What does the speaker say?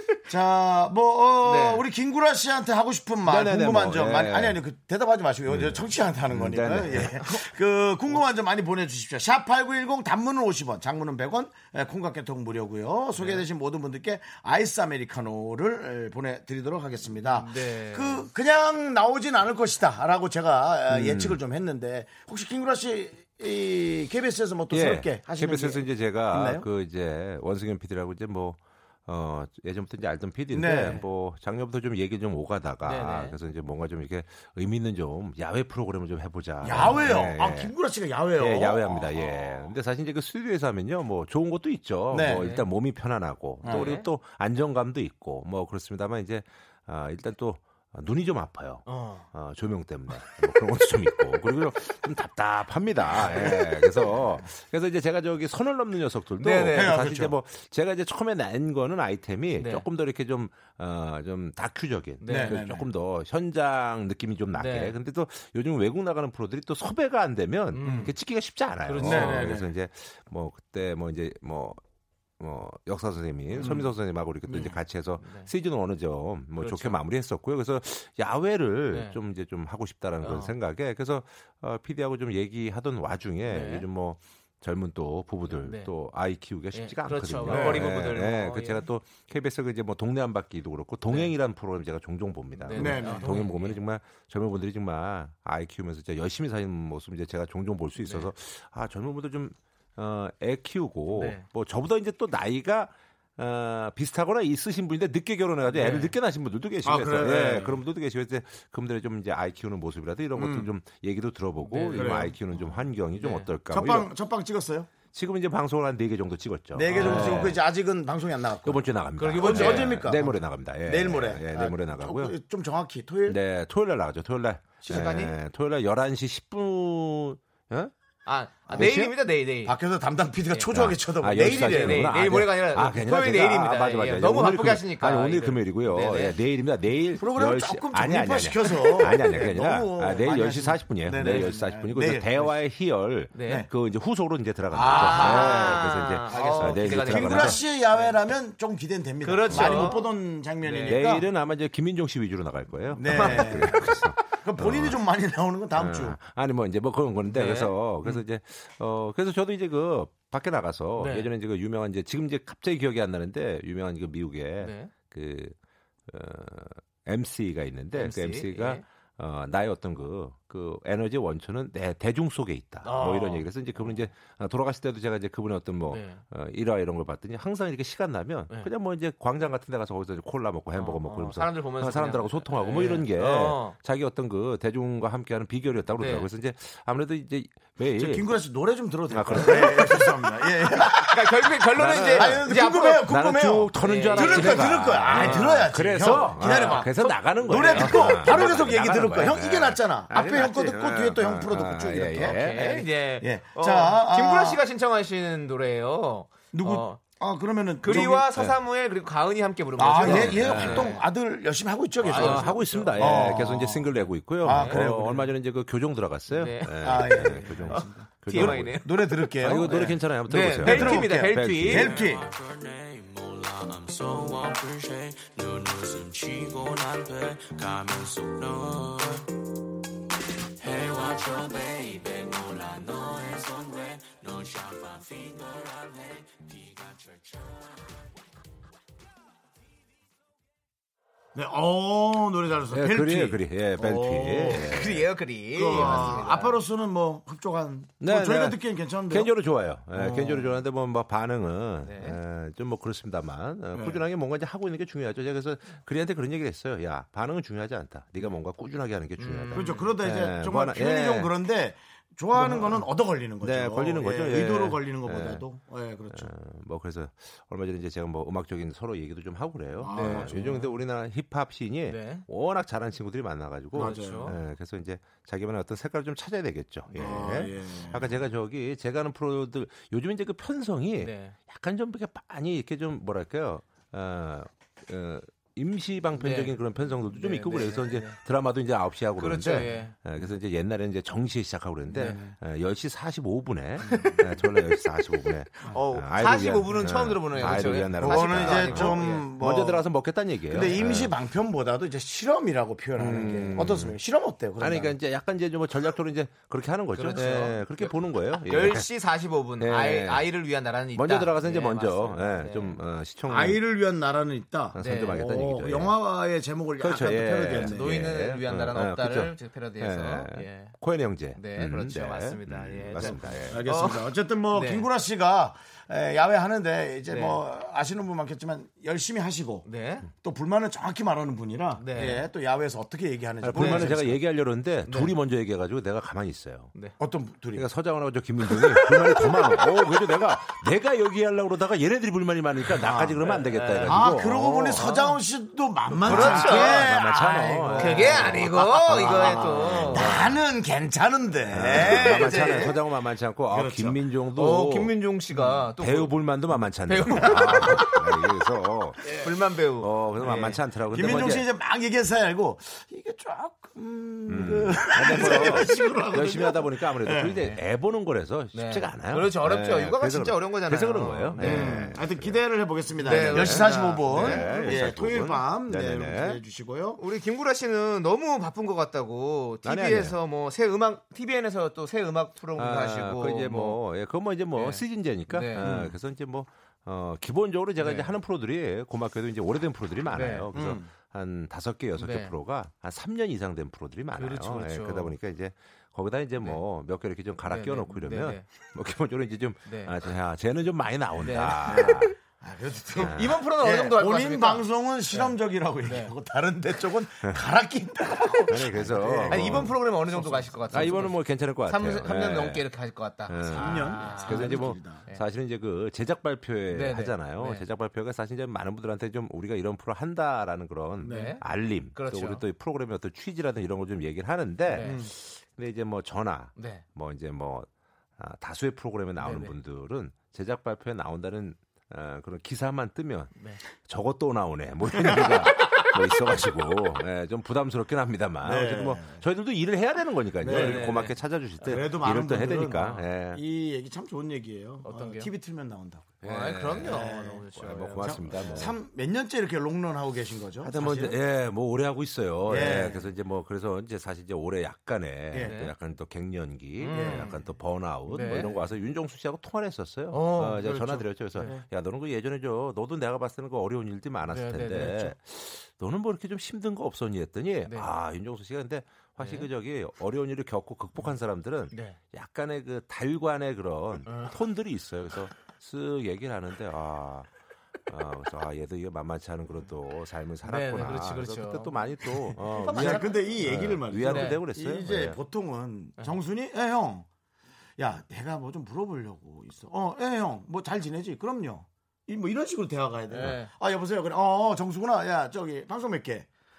자, 뭐, 어, 네. 우리 김구라 씨한테 하고 싶은 말, 네네네, 궁금한 뭐, 점. 예. 음. 많이, 아니, 아니, 그 대답하지 마시고, 요 청취자한테 하는 거니까. 네네. 예. 그, 궁금한 점 많이 보내주십시오. 샵8910 단문은 50원, 장문은 100원, 예, 콩각개통 무료고요 네. 소개되신 모든 분들께 아이스 아메리카노를 예, 보내드리도록 하겠습니다. 네. 그, 음. 그냥 나오진 않을 것이다. 라고 제가 예, 예측을 좀 했는데, 혹시 김구라 씨 이 KBS에서 뭐 또 예. 새롭게 하시는 KBS에서 게 이제 제가 있나요? 그 이제 원승현 PD라고 이제 뭐 어, 예전부터 이제 알던 PD인데 네. 뭐 작년부터 좀 얘기 좀 오가다가 네네. 그래서 이제 뭔가 좀 이렇게 의미 있는 좀 야외 프로그램을 좀 해보자. 야외요. 예, 아 예. 김구라 씨가 야외요. 예, 야외합니다. 예. 근데 사실 이제 그 스튜디오에서 하면요, 뭐 좋은 것도 있죠. 네. 뭐 일단 몸이 편안하고 또 네. 그리고 또 안정감도 있고 뭐 그렇습니다만 이제 아, 일단 또 눈이 좀 아파요. 어. 어, 조명 때문에 뭐 그런 것도 좀 있고 그리고 좀, 좀 답답합니다. 예. 그래서 그래서 이제 제가 저기 선을 넘는 녀석들도 네네. 사실 그렇죠. 이제 뭐 제가 이제 처음에 낸 거는 아이템이 네. 조금 더 이렇게 좀어좀 다큐적인 네. 그 네네네. 조금 더 현장 느낌이 좀 나게. 네. 근데 또 요즘 외국 나가는 프로들이 또 섭외가 안 되면 그 찍기가 쉽지 않아요. 음. 그렇죠. 네네네. 그래서 이제 뭐 그때 뭐 이제 뭐 뭐 역사 선생님이 음. 서민석 선생님하고 네. 이렇게 또 이제 같이 해서 시즌 어느 점뭐 좋게 마무리했었고요. 그래서 야외를 그렇죠. 네. 좀 이제 좀 하고 싶다라는 어. 그런 생각에 그래서 어, PD하고 좀 얘기하던 와중에 네. 요즘 뭐 젊은 또 부부들 네. 또 아이 키우기가 쉽지가 예, 그렇죠. 않거든요. 어린 부부들 예, 예. 뭐, 그 예. 제가 또 KBS 그 이제 뭐 동네 한 바퀴도 그렇고 동행이라는 프로그램 제가 종종 봅니다. 네, 네, 네. 음. 동행 보면 정말 젊은 분들이 정말 아이 키우면서 진짜 열심히 사는 모습 이제 제가 종종 볼 수 있어서 네. 아 젊은 분들 좀 어, 애 키우고 네. 뭐 저보다 이제 또 나이가 어, 비슷하거나 있으신 분인데 늦게 결혼해가지고 네. 애를 늦게 낳으신 분들도 계시고 아, 해서 그래요? 예, 그런 분들도 계시고 이제 그분들의 좀 이제 아이 키우는 모습이라든 이런 것들 네. 음. 좀 얘기도 들어보고 네, 요즘 그래요. 네. 아이 키우는 좀 환경이 좀 어떨까 뭐 첫방 이런- 첫방 찍었어요? 지금 이제 방송을 한 네 개 정도 찍었죠. 네 개 정도 예. 찍었고 이제 아직은 방송이 안 나갔고. 이번 주에 나갑니다. 그럼 이번 주 예. 언제입니까? 내일 모레 나갑니다. 예. 내일 모레. 예, 아, 내일 모레 나가고요. 좀- 좀 정확히 토요일. 네, 토요일 날 나가죠. 토요일 날. 시간이? 예, 토요일 날 11시 10분. 예? 아, 아, 몇 시요? 내일입니다, 내일, 내일. 밖에서 담당 PD가 아, 초조하게 쳐다보고 아, 내일이래. 12시 내일, 하는구나. 내일 모레가 아니라 아, 그게 아니라 토요일 제가- 내일입니다. 아, 맞아, 맞아. 예, 이제 너무 오늘 바쁘게 금요- 하시니까. 아니, 오늘 예, 네. 금요일이고요. 네네. 예, 내일입니다. 내일. 프로그램을 10시 조금 아니, 아니, 아니. 정립화시켜서. 아니, 아니, 그게 네, 아니라. 너무 아, 내일 많이 10시 40분이에요. 하시네. 내일 네네. 10시 40분이고, 네. 대화의 희열. 네. 그 이제 후속으로 이제 들어가는 거죠. 아. 예, 그래서 이제. 알겠습니다. 아, 내일 이제 기대가 됩니다. 들어가는 김구라 거죠. 씨의 야외라면 좀 기대됩니다. 그렇죠. 많이 못 보던 장면이니까. 내일은 아마 이제 김민종 씨 위주로 나갈 거예요. 네. 그럼 본인이 좀 많이 나오는 건 다음 주. 어. 아니 뭐 이제 뭐 그런 건데 네. 그래서 그래서 이제 어 그래서 저도 이제 그 밖에 나가서 음. 네. 예전에 이제 그 유명한 이제 지금 이제 갑자기 기억이 안 나는데 유명한 그 미국의 네. 그 어, MC가 있는데 MC, 그 MC가 예. 어, 나의 어떤 그, 그 에너지 원천은 내 대중 속에 있다. 뭐 아. 이런 얘기를 해서 이제 그분 이제 아, 돌아가실 때도 제가 이제 그분의 어떤 뭐 네. 어, 일화 이런 걸 봤더니 항상 이렇게 시간 나면 네. 그냥 뭐 이제 광장 같은 데 가서 거기서 이제 콜라 먹고 햄버거 먹고 이러면서 사람들 보면서 어, 사람들하고 그냥. 소통하고 뭐 예. 이런 게 어. 자기 어떤 그 대중과 함께하는 비결이었다고 네. 그러더라고요. 그래서 이제 아무래도 이제 매일 저 김구라 씨 노래 좀 들어도 아, 될까요? 그래요? 예, 예, 죄송합니다. 예, 예. 그러니까 결국에 결론은 나는- 이제, 아니, 이제 궁금해요, 앞으로 나는 궁금해요. 쭉 터는 줄 네. 알았지. 들을 거야, 내가. 들을 거야. 아, 어. 들어야지. 그래서 형, 기다려봐. 아, 그래서 나가는 거예요. 노래 듣고 아, 바로 나가는 계속 얘기 거야. 들을 거야. 형 이게 낫잖아. 아, 앞에 형 거 낫지. 듣고 뒤에 또 아, 형 풀어 듣고 쭉 아, 이렇게. 예, 예. 네, 이제 예. 어, 자, 아. 김구라 씨가 신청하신 노래예요. 누구? 어, 아 그러면은 그리와 저기- 서사무엘 그리고 가은이 함께 부른 아, 거죠. 예, 얘, 얘 네. 활동 아들 열심히 하고 있죠, 계속. 아, 하고 있습니다. 예. 어. 계속 이제 싱글 내고 있고요. 아, 그래요, 어, 그래요. 얼마 전에 이제 그 교정 들어갔어요. 네. 예, 아, 예. 예, 교정. 교정. TMI네요. 노래 들을게요. 아, 이거 노래 네. 괜찮아요. 한번 네, 들어보세요. 벨트입니다, 네, 벨트. 벨트. I'm so appreciate 눈웃음 치고 난돼 가면 속널 해와줘 baby 몰라 너의 손왜넌 샤파 finger한 해 비가 철철 네, 어 노래 잘했어. 예, 벨트. 그래요, 그래. 예, 벨트. 어. 예. 그리에요, 그리. 그, 맞습니다. 아파로스는 뭐 흡족한. 네, 뭐 저희가 네. 듣기엔 괜찮은데. 개인적으로 좋아요. 예, 어. 개인적으로 좋아하는데 뭐, 뭐 반응은 좀 뭐 그렇습니다만 어, 네. 꾸준하게 뭔가 이제 하고 있는 게 중요하죠. 제가 그래서 그리한테 그런 얘기를 했어요. 야 반응은 중요하지 않다. 네가 뭔가 꾸준하게 하는 게 중요하다. 그렇죠. 그러다 이제 예, 정말 뭐 하나- 표현이 예. 뭐- 좀 그런데 좋아하는 거는 얻어 걸리는 거죠. 네, 걸리는 거죠. 예, 예. 의도로 걸리는 예. 것보다도. 예, 그렇죠. 어, 뭐 그래서 얼마 전에 이제 제가 뭐 음악적인 서로 얘기도 좀 하고 그래요. 아, 네. 맞아요. 요즘 근데 우리나라 힙합 씬이 네. 워낙 잘하는 친구들이 많아가지고 맞아요. 예, 그래서 이제 자기만의 어떤 색깔을 좀 찾아야 되겠죠. 예. 그렇죠. 아, 예. 까 제가 저기 제가 하는 프로들 요즘 이제 그 편성이 네. 약간 좀 이렇게 많이 이렇게 좀 뭐랄까요. 어, 어, 임시 방편적인 네. 그런 편성들도 좀 네, 있고 네, 그래서 네, 이제 네. 드라마도 이제 9시 하고 그렇죠, 네, 그러는데 예, 그래서 이제 옛날에는 이제 정시에 시작하고 그랬는데 예, 10시 45분에 예, 저녁 10시 45분에 음. 예, 어우, 45분 은 처음 들어보는 거죠, 아이돌 예? 위한 나라. 그거는 사실 이제 아니고, 좀 예. 뭐- 먼저 들어가서 먹겠다는 얘기예요. 근데 예. 음. 임시 방편보다도 이제 실험이라고 표현하는 게 어떻습니까? 실험 어때요? 그런 아니 그러니까 거는? 이제 약간 이제 좀 전략적으로 이제 그렇게 하는 거죠. 그렇죠. 예, 그렇게 보는 거예요. 예. 10시 45분 예. 아이, 아이를 위한 나라는 있다. 먼저 들어가서 이제 예, 먼저 맞습니다. 예, 좀 어, 시청 아이를 위한 나라는 있다. 네. 어, 선점하겠다는 그런 얘기죠. 예. 영화의 제목을 그렇죠. 약간 또 예. 패러디했네. 노인을 위한 나라는 어, 없다를 그렇죠. 이제 패러디해서, 예. 코엔 형제. 음, 네, 그렇죠. 맞습니다. 예, 자, 맞습니다. 예. 알겠습니다. 어. 쨌든뭐 네. 김구라 씨가 에, 야외 하는데 이제 네. 뭐 아시는 분 많겠지만 열심히 하시고 네. 또 불만을 정확히 말하는 분이라 네. 예, 또 야외에서 어떻게 얘기하는지 아, 불만은 모르겠어요. 제가 얘기하려고 했는데 네. 둘이 먼저 얘기해가지고 내가 가만히 있어요. 음, 어떤 예. 둘이? 그러니까 서장훈하고 저 김민종이 불만이 더 많아. 어, 그래서 내가 내가 얘기하려고 그러다가 얘네들이 불만이 많으니까 나까지 그러면 안 네. 되겠다. 해가지고. 아 그러고 어. 보니 서장훈 씨도 만만치 그렇죠. 않게 만만찮아. 뭐 어. 아이고. 그게 아니고, 이거에 아, 나는 괜찮은데 아, 만만치 않아요. 서장훈 만만치 않고 아, 김민종도 네, 어, 김민종 씨가 또 음. 배우 불만도 만만치 않네. 배우. 예. 아, 네, 그래서 불만 배우. 어, 그래서 만만치 않더라고요. 근데 김민종 뭐 씨 이제 막 얘기해서 알고 이게 조금 음. 그 근데 뭐 이런 식으로 하거든요. 열심히 하다 보니까 아무래도 네. 그 이제 애 보는 거라서 쉽지가 않아요. 네. 예. 그렇죠. 어렵죠. 육아가 그래서 진짜 그런- 어려운 거잖아요. 그래서 그런 거예요. 네. 예. 하여튼 기대를 해보겠습니다. 네, 10시 그렇습니다. 45분. 네, 예, 10시 토요일 45분. 밤. 네, 네네네. 여러분 기대해 주시고요. 우리 김구라 씨는 너무 바쁜 것 같다고 아니, TV에서 뭐 새 음악 TVN에서 또 새 음악 프로그램 아, 하시고 그 이제 뭐, 예, 그건 뭐 이제 뭐 예. 시즌제니까. 네. 아, 그래서 이제 뭐, 어, 기본적으로 제가 네. 이제 하는 프로들이 고맙게도 이제 오래된 프로들이 많아요. 네. 그래서 음. 한 다섯 개, 여섯 개 네. 프로가 한 3년 이상 된 프로들이 많아요. 그렇죠, 예, 그렇죠. 그러다 보니까 이제 거기다 이제 뭐 몇 개 이렇게 좀 갈아 네, 끼워 놓고 네, 이러면 네, 네. 뭐 기본적으로 이제 좀, 네. 아, 쟤, 아, 쟤는 좀 많이 나온다. 아. 뭐. 이번 프로는 어느 예, 정도 할것 본인 같습니까? 네. 방송은 실험적이라고 얘기하고 다른 데 쪽은 갈아 낀다고. 아니, 그래서. 아니, 이번 뭐- 프로그램 어느 정도 가실 것 같아요? 아, 이번은 뭐 괜찮을 것 같아요. 3, 년 예. 넘게 이렇게 가실 것 같다. 예. 아, 그래서 이제 뭐 사실은 이제 그 제작 발표회 네네. 하잖아요. 네. 제작 발표가 사실 이제 많은 분들한테 좀 우리가 이런 프로 한다라는 그런 네. 알림 그렇죠. 또 우리 또이 프로그램의 어떤 취지라든 이런 걸 좀 얘기를 하는데 네. 근데 이제 뭐 전화 네. 뭐 이제 뭐 아, 다수의 프로그램에 나오는 네네. 분들은 제작 발표에 나온다는 어, 그런 기사만 뜨면 네. 저거 또 나오네 뭐 이런 얘기가 뭐 있어가지고 예, 좀 부담스럽긴 합니다만 네. 어쨌든 뭐 저희들도 일을 해야 되는 거니까요 네, 이렇게 네, 고맙게 찾아주실 때 그래도 일을 많은 또 해야 분들은 되니까 어, 예. 이 얘기 참 좋은 얘기예요. 어떤 어, 게요? TV 틀면 나온다고. 예. 아이, 그럼요. 예. 너무 좋죠. 뭐 고맙습니다. 뭐. 참몇 년째 이렇게 롱런하고 계신 거죠? 하여튼 뭐 이제 사실은? 예, 뭐 오래 하고 있어요. 예. 예. 그래서 이제 뭐 그래서 이제 사실 이제 올해 약간의 예. 또 약간 또 갱년기, 음. 약간 또 번아웃 네. 뭐 이런 거 와서 윤종수 씨하고 통화를 했었어요. 어, 어, 제가 그렇죠. 전화 드렸죠. 그래서 네. 야 너는 그 예전에 저 너도 내가 봤을 때는 그 어려운 일들이 많았을 네, 네, 텐데 네, 그렇죠. 너는 뭐 이렇게 좀 힘든 거 없었니 했더니 네. 아 윤종수 씨가 근데 확실히 네. 그 저기 어려운 일을 겪고 극복한 사람들은 네. 약간의 그 달관의 그런 어. 톤들이 있어요. 그래서 쓱 얘기를 하는데 아. 아, 그래서 아 얘도 이게 만만치 않은 그런 또 삶을 살았구나. 네, 그렇지, 그래서 그렇죠. 그때 또 많이 또 어, 아, 위안- 근데 이 얘기를 예, 말이죠. 위안도 네. 되고 그랬어요. 이제 예. 보통은 정순이 예 형. 야, 내가 뭐 좀 물어보려고 있어. 어, 예 형. 뭐 잘 지내지? 그럼요. 이 뭐 이런 식으로 대화 가야 돼요. 네. 아, 여보세요. 그래. 어, 어, 정수구나. 야, 저기 방송 몇 개.